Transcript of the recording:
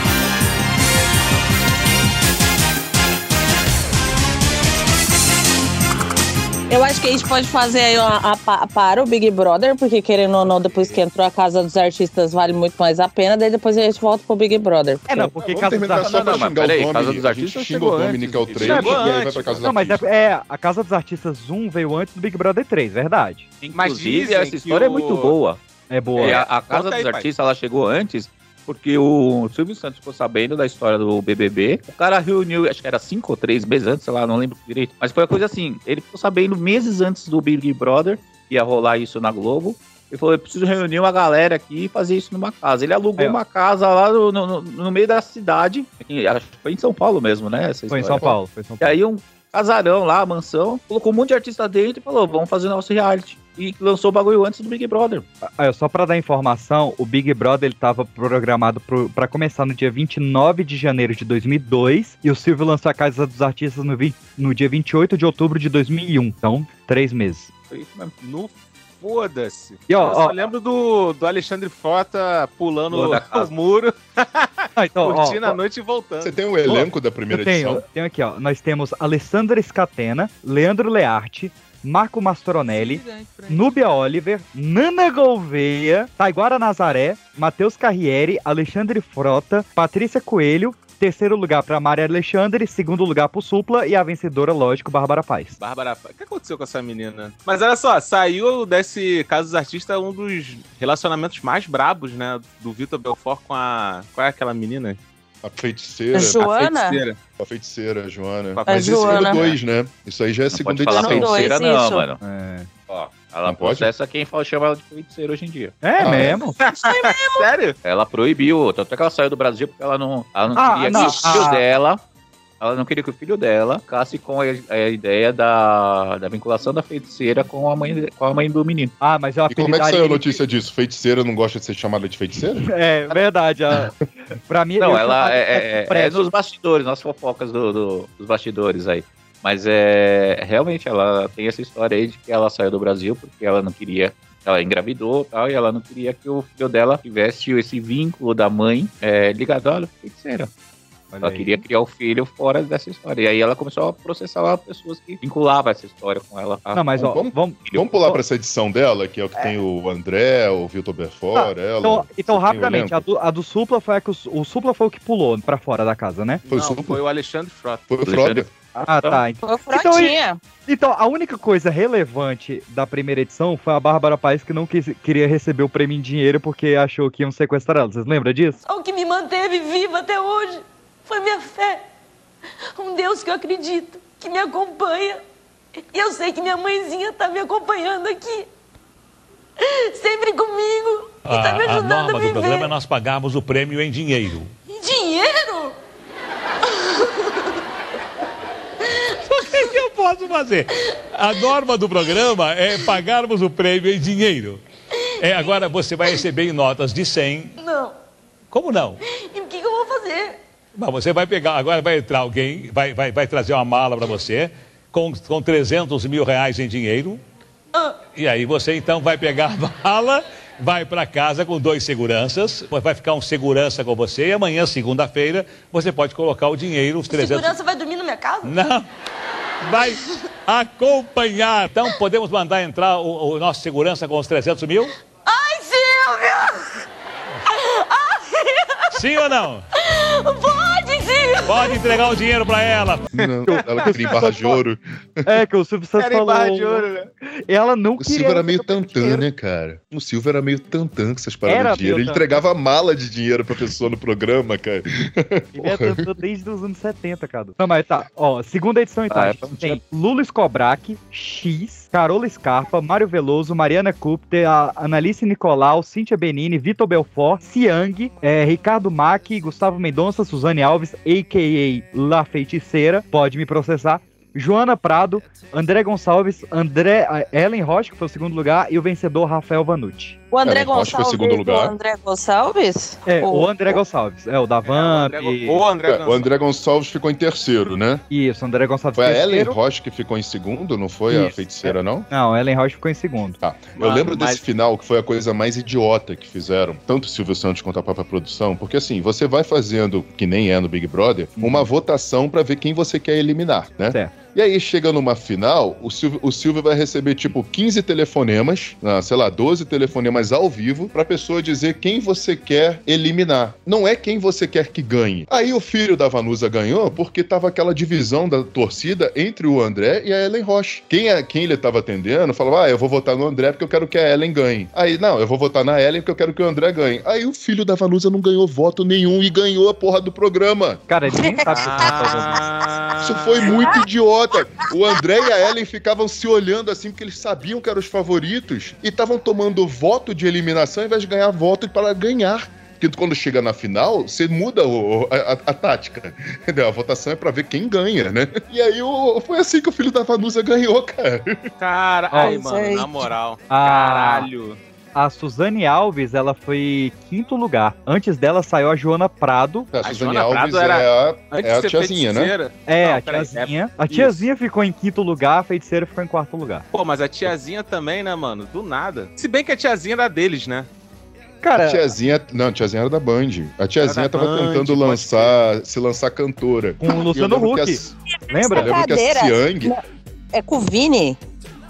Eu acho que a gente pode fazer aí uma- a pa- para o Big Brother, porque querendo ou não, depois que entrou a Casa dos Artistas, vale muito mais a pena, daí depois a gente volta pro Big Brother. É, não, porque Vamos Casa dos terminar Artistas. só pra Não, não, mas xingar peraí, o nome. Casa dos a gente Artistas xinga chegou o nome, antes. que é o 3, e Chegou aí vai antes. pra Casa dos Não, mas Artistas. é, é, a Casa dos Artistas 1 veio antes do Big Brother 3, verdade. Mas Inclusive, dizem essa que história é o- muito boa. É boa. É, a, a Casa Conta aí, dos pai. Artistas ela chegou antes porque o Silvio Santos ficou sabendo da história do BBB. O cara reuniu, acho que era cinco ou três meses antes, sei lá, não lembro direito. Mas foi uma coisa assim, ele ficou sabendo meses antes do Big Brother, que ia rolar isso na Globo. Ele falou, eu preciso reunir uma galera aqui e fazer isso numa casa. Ele alugou Aí, ó. uma casa lá no, no- no meio da cidade. Aqui, acho que foi em São Paulo mesmo, né? essa Foi em história. São Paulo. Foi em São E Paulo. aí um casarão lá, mansão, colocou um monte de artista dentro e falou, vamos fazer o nosso reality. e lançou o bagulho antes do Big Brother. Olha, Ah, só pra dar informação, o Big Brother ele tava programado pro, pra começar no dia 29 de janeiro de 2002 e o Silvio lançou a Casa dos Artistas no, vi- no dia 28 de outubro de 2001. Então, três meses. Foi isso mesmo. No foda-se. E, ó, Eu só ó. lembro do, do Alexandre Frota pulando Pulando a o casa. muro, Ah, então, ó, curtindo a noite e voltando. Você tem o elenco da primeira eu tenho, edição? tenho aqui, ó. Nós temos Alessandra Scatena, Leandro Learte, Marco Mastromelli, Núbia Oliver, Nana Gouveia, Taiguara Nazaré, Matheus Carriere, Alexandre Frota, Patrícia Coelho, terceiro lugar pra Maria Alexandre, segundo lugar pro Supla e a vencedora, lógico, Bárbara Paz. Bárbara, o que aconteceu com essa menina? Mas olha só, saiu desse caso dos artistas um dos relacionamentos mais brabos, né? Do Vitor Belfort com a. Qual é aquela menina? A feiticeira. Ju- Joana? A feiticeira. A feiticeira, a Joana. A Mas isso foi Joana. no 2, né? Isso aí já é a Não segunda pode falar edição. feiticeira. feiticeira, Dois, não, isso. mano. É, Ó, ela Não pode? processa quem fala, chama ela de feiticeira hoje em dia. é Ah, mesmo? Sério? Ela proibiu, tanto é que ela saiu do Brasil porque ela não, ela não Ah, queria não, que o filho ah. dela. Ela não queria que o filho dela ficasse com a, a ideia da, da vinculação da feiticeira com a mãe, com a mãe do menino. Ah, mas eu E como é que apelidaria saiu a ele- notícia disso? Feiticeira não gosta de ser chamada de feiticeira? É, verdade. A... pra mim, Não, eu ela chamaria é, é- é, Express. nos bastidores, nas fofocas do- do- dos bastidores aí. Mas é realmente ela tem essa história aí de que ela saiu do Brasil porque ela não queria. Ela engravidou e tal, e ela não queria que o filho dela tivesse esse vínculo da mãe é, ligado à feiticeira. Olha Ela aí. queria criar o filho fora dessa história. E aí ela começou a processar lá pessoas que vinculavam essa história com ela. tá? Ah, Não, mas ó, Vamos- vamos, Vamos pular pra essa edição dela, que é o que tem o André, o Vitor Belfort, ela. Então, então Você tem rapidamente, o a elenco? do, a do Supla foi a que o, Su- o Supla foi o que pulou pra fora da casa, né? Foi o não, Supla? foi o Alexandre Frota. Foi o Alexandre- Frota. Ah, tá. Então, Foi Então, frotinha. então, a única coisa relevante da primeira edição foi a Bárbara Paes que não quis- queria receber o prêmio em dinheiro porque achou que iam sequestrar ela. Vocês lembram disso? O que me manteve viva até hoje foi minha fé. Um Deus que eu acredito, que me acompanha. E eu sei que minha mãezinha tá me acompanhando aqui. Sempre comigo. E tá me A, a ajudando norma a do programa é viver. nós pagarmos o prêmio em dinheiro. E dinheiro? O que, que eu posso fazer? A norma do programa é pagarmos o prêmio em dinheiro. É, agora você vai receber em notas de 100. Não. Como não? E o que, que eu vou fazer? Mas você vai pegar, agora vai entrar alguém, vai, vai, vai trazer uma mala para você com, com 300 mil reais em dinheiro. Ah, E aí você então vai pegar a mala, vai para casa com dois seguranças, vai ficar um segurança com você e amanhã, segunda-feira, você pode colocar o dinheiro, os o 300 segurança vai dormir na minha casa? não. Vai acompanhar. Então, podemos mandar entrar o, o nosso segurança com os 300 mil? Ai, Silvio! Ai, Sim ou não? pode, Silvio! Pode entregar o dinheiro pra ela. Não, ela que queria em barra de ouro. É, que o Silvio Santos Era em falou. barra de ouro, né? Ela não O queria. Silvio era meio receber o dinheiro. tantã, né, cara? O Silvio era meio tantã com essas Era paradas de dinheiro. meio Ele tantã. entregava mala de dinheiro pra pessoa no programa, cara. Ele é tantã desde os anos 70, cara. Não, mas tá. Ó, segunda edição então. Ah, a é gente pra não tem Lula Escobrac, X, Carola Scarpa, Mário Veloso, Mariana Kupter, a Analice Nicolau, Cíntia Benini, Vitor Belfort, Siang, eh, Ricardo Mack, Gustavo Mendonça, Suzane Alves, a.k.a. La Feiticeira, pode me processar. Joana Prado, André Gonçalves, André ah, Ellen Rocha, que foi o segundo lugar, e o vencedor Rafael Vanucci. O André Ellen Rocha foi Gonçalves. segundo lugar. O André Gonçalves? É, o, André Gonçalves, é o da Vamp. O André É, O André Gonçalves ficou em terceiro, né? Isso, André Gonçalves. Foi a Ellen terceiro. Roche que ficou em segundo, não foi a Isso. é. feiticeira, não? Não, Ellen Rocha ficou em segundo. Tá. Eu Ah, Mano, lembro mas- desse final que foi a coisa mais idiota que fizeram, tanto o Silvio Santos quanto a própria produção, porque assim, você vai fazendo, que nem é no Big Brother, uma votação pra ver quem você quer eliminar, né? Certo. E aí, chega numa final, o Silvio, o Silvio vai receber, tipo, 15 telefonemas, ah, sei lá, 12 telefonemas ao vivo, pra pessoa dizer quem você quer eliminar. Não é quem você quer que ganhe. Aí o filho da Vanusa ganhou porque tava aquela divisão da torcida entre o André e a Ellen Roche. Quem, a, quem ele tava atendendo falava, ah, eu vou votar no André porque eu quero que a Ellen ganhe. Aí, não, eu vou votar na Ellen porque eu quero que o André ganhe. Aí o filho da Vanusa não ganhou voto nenhum e ganhou a porra do programa. Cara, ele nem sabe o que ele tá fazendo. Ah, Isso foi muito idiota. O André e a Ellen ficavam se olhando assim, porque eles sabiam que eram os favoritos e estavam tomando voto de eliminação ao invés de ganhar voto para ganhar. Porque quando chega na final, você muda o- a, a- a tática. Entendeu? A votação é pra ver quem ganha, né? E aí o- foi assim que o filho da Vanusa ganhou, cara. Cara, Ó, ai, mano, na moral. Ah. Caralho. A Suzane Alves, ela foi quinto lugar. Antes dela saiu a Joana Prado. A Suzane Joana Alves Prado era- é a- antes é a de ser tiazinha, né? feiticeira- É, Não, a peraí, tiazinha. é- A tiazinha ficou em quinto lugar, a feiticeira ficou em quarto lugar. Pô, mas a tiazinha também, né, mano? Do nada. Se bem que a tiazinha era deles, né? a tiazinha. Não, a tiazinha era da Band. A tiazinha Era da tava Band, tentando pode lançar, se lançar cantora. Com o Luciano Huck. Lembra? Eu lembro que a Siang. É com o Vini?